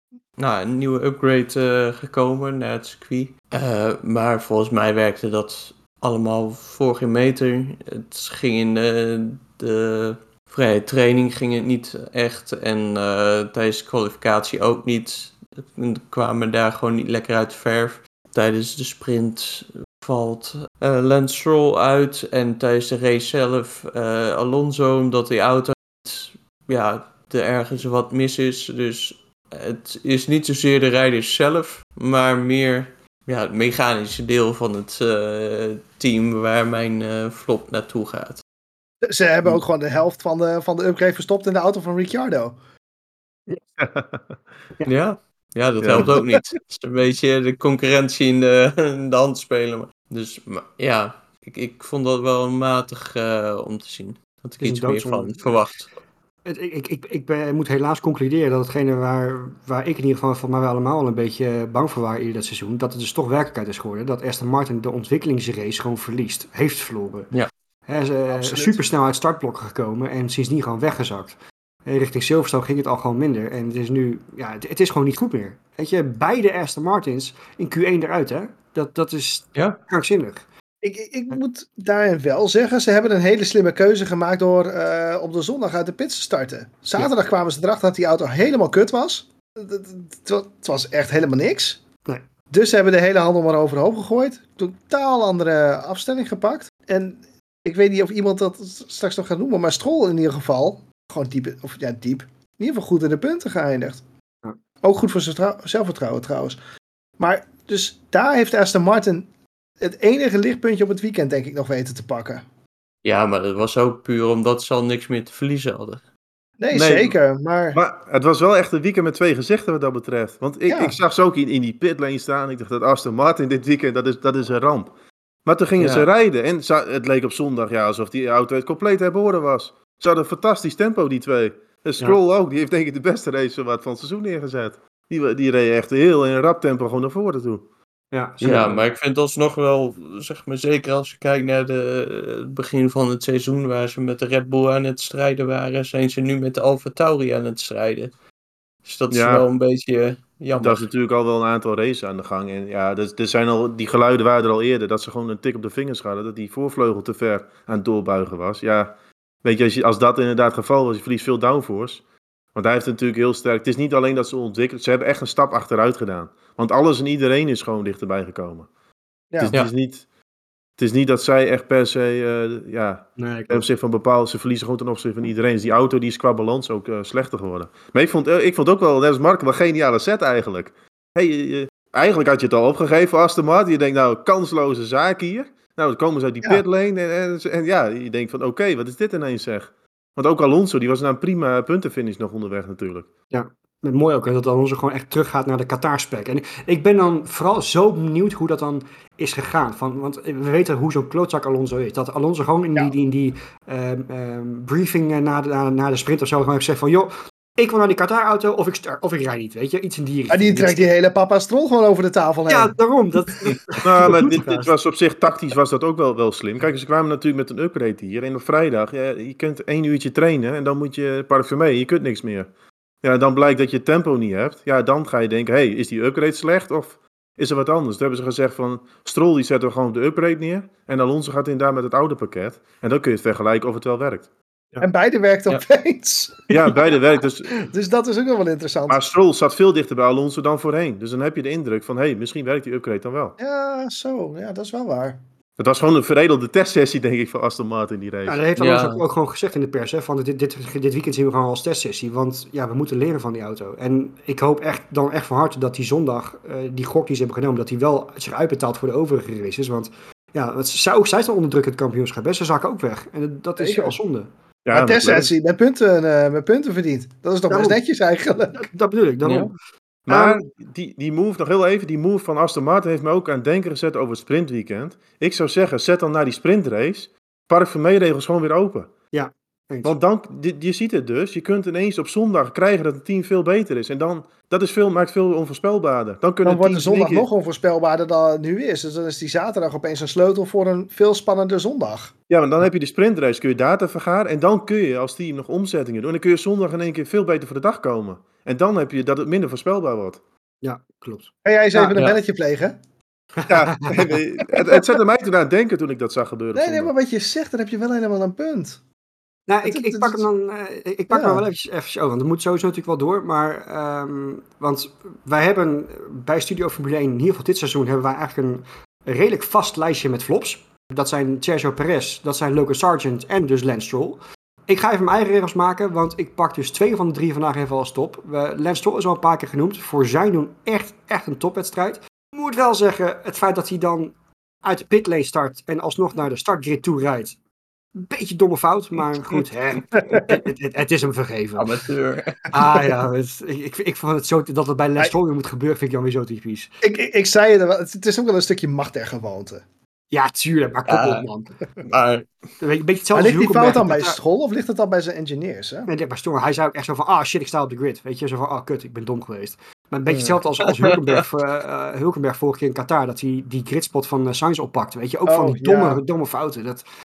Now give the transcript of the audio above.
nou, een nieuwe upgrade gekomen naar het circuit. Maar volgens mij werkte dat allemaal voor geen meter. Het ging in de vrije training ging het niet echt. En eh, tijdens de kwalificatie ook niet. We kwamen daar gewoon niet lekker uit de verf. Tijdens de sprint valt eh, Lance Stroll uit. En tijdens de race zelf eh, Alonso, omdat die auto ja, er ergens wat mis is. Dus het is niet zozeer de rijders zelf, maar meer ja, het mechanische deel van het team waar mijn flop naartoe gaat. Ze hebben ook gewoon de helft van de, van de upgrade verstopt in de auto van Ricciardo. Ja, ja dat Ja. helpt ook niet. Het is een beetje de concurrentie in de, in de hand spelen. Dus maar, ja, ik, ik vond dat wel matig eh, om te zien. Had ik iets meer van verwacht. Het- Ik, ik, ik, ik ben, moet helaas concluderen dat hetgene waar, waar ik in ieder geval van mij wel allemaal een beetje bang voor waren in dat seizoen, dat het dus toch werkelijkheid is geworden. Dat Aston Martin de ontwikkelingsrace gewoon verliest, heeft verloren. Ja. Hij is Absoluut. supersnel uit startblokken gekomen en sindsdien gewoon weggezakt. Eh, Richting Silverstone ging het al gewoon minder. En het is nu, ja, het, het is gewoon niet goed meer. Weet je, beide Aston Martins in Q1 eruit, hè? Dat, dat is Ja. krankzinnig. Ik, ik, ik moet daarin wel zeggen, ze hebben een hele slimme keuze gemaakt door eh, op de zondag uit de pits te starten. Zaterdag kwamen ze erachter dat die auto helemaal kut was. Het, het- het wa- het was echt helemaal niks. Nee. Dus ze hebben de hele handel maar overhoop gegooid. Totaal andere afstelling gepakt. En ik weet niet of iemand dat straks nog gaat noemen, maar Stroll in ieder geval, gewoon diep, of ja, diep, in ieder geval goed in de punten geëindigd. Ja. Ook goed voor zijn trou- zelfvertrouwen trouwens. Maar dus daar heeft Aston Martin het enige lichtpuntje op het weekend, denk ik, nog weten te pakken. Ja, maar dat was ook puur omdat ze al niks meer te verliezen hadden. Nee, Nee, zeker. Maar Maar het was wel echt een weekend met twee gezichten wat dat betreft. Want ik, Ja. ik zag ze ook in, in die pitlane staan. Ik dacht dat Aston Martin dit weekend, dat is, dat is een ramp. Maar toen gingen Ja. ze rijden. En het leek op zondag ja, alsof die auto het compleet herboren was. Ze hadden een fantastisch tempo, die twee. En Stroll ook. Die heeft denk ik de beste race wat van het seizoen neergezet. Die, die reed echt heel in een rap tempo gewoon naar voren toe. Ja, Ja, maar ik vind alsnog wel, zeg maar, zeker als je kijkt naar de, het begin van het seizoen waar ze met de Red Bull aan het strijden waren, zijn ze nu met de Alfa Tauri aan het strijden. Dus dat is Ja. wel een beetje jammer. Dat is natuurlijk al wel een aantal races aan de gang. En ja, er, er zijn al, die geluiden waren er al eerder. Dat ze gewoon een tik op de vingers hadden. Dat die voorvleugel te ver aan het doorbuigen was. Ja, weet je, als, je, als dat inderdaad het geval was, je verliest veel downforce. Want hij heeft het natuurlijk heel sterk. Het is niet alleen dat ze ontwikkeld. Ze hebben echt een stap achteruit gedaan. Want alles en iedereen is gewoon dichterbij gekomen. ja. Het, is, Ja. het, is niet, het is niet dat zij echt per se, eh, ja, Nee, ten opzichte van bepaalde, ze verliezen gewoon ten opzichte van iedereen. Dus die auto die is qua balans ook eh, slechter geworden. Maar ik vond, eh, ik vond ook wel, net als Mark, wel een geniale set eigenlijk. Hey, eigenlijk had je het al opgegeven voor Aston Martin. Je denkt nou, kansloze zaak hier. Nou, dan komen ze uit die Ja. pitlane en, en, en ja, je denkt van oké, wat is dit ineens zeg. Want ook Alonso, die was naar een prima puntenfinish nog onderweg natuurlijk. Mooi ook hè, dat Alonso gewoon echt teruggaat naar de Qatar-spec. En ik- ben dan vooral zo benieuwd hoe dat dan is gegaan. Van, want we weten hoe zo'n klootzak Alonso is. Dat Alonso gewoon in Ja. die, die, in die ehm, ehm, briefing eh, na de, na, na de sprint of zo gewoon heeft gezegd van... joh, ik wil naar die Qatar-auto of ik, ster- of ik rijd niet, weet je. Iets in die Maar die richting. trekt die hele papa Stroll gewoon over de tafel heen. Ja, daarom. Dat, dat- Nou, maar dit, dit was op zich tactisch was dat ook wel, wel slim. Kijk, ze kwamen natuurlijk met een upgrade hier. En op vrijdag, ja, je kunt één uurtje trainen en dan moet je parfumé. Je kunt niks meer. Ja, dan blijkt dat je tempo niet hebt. Ja, dan ga je denken, hey, is die upgrade slecht of is er wat anders? Toen hebben ze gezegd van, Stroll die zetten we gewoon op de upgrade neer. En Alonso gaat inderdaad met het oude pakket. En dan kun je het vergelijken of het wel werkt. En beide werkten Ja. opeens. Ja, beide werkt. Dus, Dus dat is ook nog wel interessant. maar Stroll zat veel dichter bij Alonso dan voorheen. Dus dan heb je de indruk van, hey, misschien werkt die upgrade dan wel. Ja, zo. Ja, dat is wel waar. Het was gewoon een veredelde testsessie, denk ik, voor Aston Martin die race. ja, dat heeft. Alonso ook, ook gewoon gezegd in de pers. Hè, van dit, dit, dit weekend zien we gewoon als testsessie. Want ja, we moeten leren van die auto. En ik hoop echt dan echt van harte dat die zondag, eh, die gok die ze hebben genomen, dat die wel zich uitbetaalt voor de overige races. Want ja, het, zij, ook zij staan onder druk het kampioenschap. Hè. Ze zakken ook weg. En dat is wel zonde. Ja, maar testsessie met punten, eh, met punten verdiend. Dat is toch best netjes eigenlijk. Dat, dat bedoel ik, daarom. Maar die, die move, nog heel even, die move van Aston Martin heeft me ook aan het denken gezet over het sprintweekend. Ik zou zeggen, zet dan naar die sprintrace, parfumé-regels gewoon weer open. Eens. Want dan, je, je ziet het dus, je kunt ineens op zondag krijgen dat het team veel beter is. En dan, dat is veel, maakt veel onvoorspelbaarder. Dan kunnen Dan wordt de zondag nog onvoorspelbaarder dan het nu is. Dus dan is die zaterdag opeens een sleutel voor een veel spannender zondag. Ja, want dan heb je de sprintrace, kun je data vergaren. En dan kun je als team nog omzettingen doen. En dan kun je zondag in één keer veel beter voor de dag komen. En dan heb je dat het minder voorspelbaar wordt. Ja, klopt. Kan jij eens Ja, even een ja. belletje plegen? Ja, het, het zette mij toen aan het denken toen ik dat zag gebeuren. Nee, nee, maar wat je zegt, dan heb je wel helemaal een punt. Nou, ik, Het- ik pak hem dan eh, ik pak Ja. hem wel eventjes, eventjes over, want het moet sowieso natuurlijk wel door. Maar, ehm, want wij hebben bij Studio Formule 1, in ieder geval dit seizoen, hebben wij eigenlijk een, redelijk vast lijstje met flops. Dat zijn Sergio Perez, dat zijn Logan Sargent en dus Lance Stroll. Ik ga even mijn eigen regels maken, want ik pak dus twee van de drie vandaag even als top. We, Lance Stroll is al een paar keer genoemd. Voor zijn doen echt, echt een topwedstrijd. Ik moet wel zeggen, het feit dat hij dan uit de pitlane start en alsnog naar de startgrid toe rijdt. Een beetje domme fout, maar goed, hè, het, het, het is hem vergeven. Amateur. Ah ja, het- ik, ik, vond het zo, dat het bij weer moet gebeuren, vind ik dan weer zo typisch. Ik, ik, ik zei het, wel, het is ook wel een stukje macht der gewoonte. Ja, tuurlijk, maar kom op man. Maar Een beetje, hetzelfde ligt die fout dan bij school of ligt het dan bij zijn engineers? Hè? Nee, maar hij zei ook echt zo van, ah shit, ik sta op de grid. Weet je, zo van, ah kut, ik ben dom geweest. Maar een beetje hetzelfde als, als Hulkenberg, eh, eh, Hulkenberg vorige keer in Qatar, dat hij die gridspot van uh, Sainz oppakte. Weet je, ook van Oh, die domme, ja. domme fouten. Dat,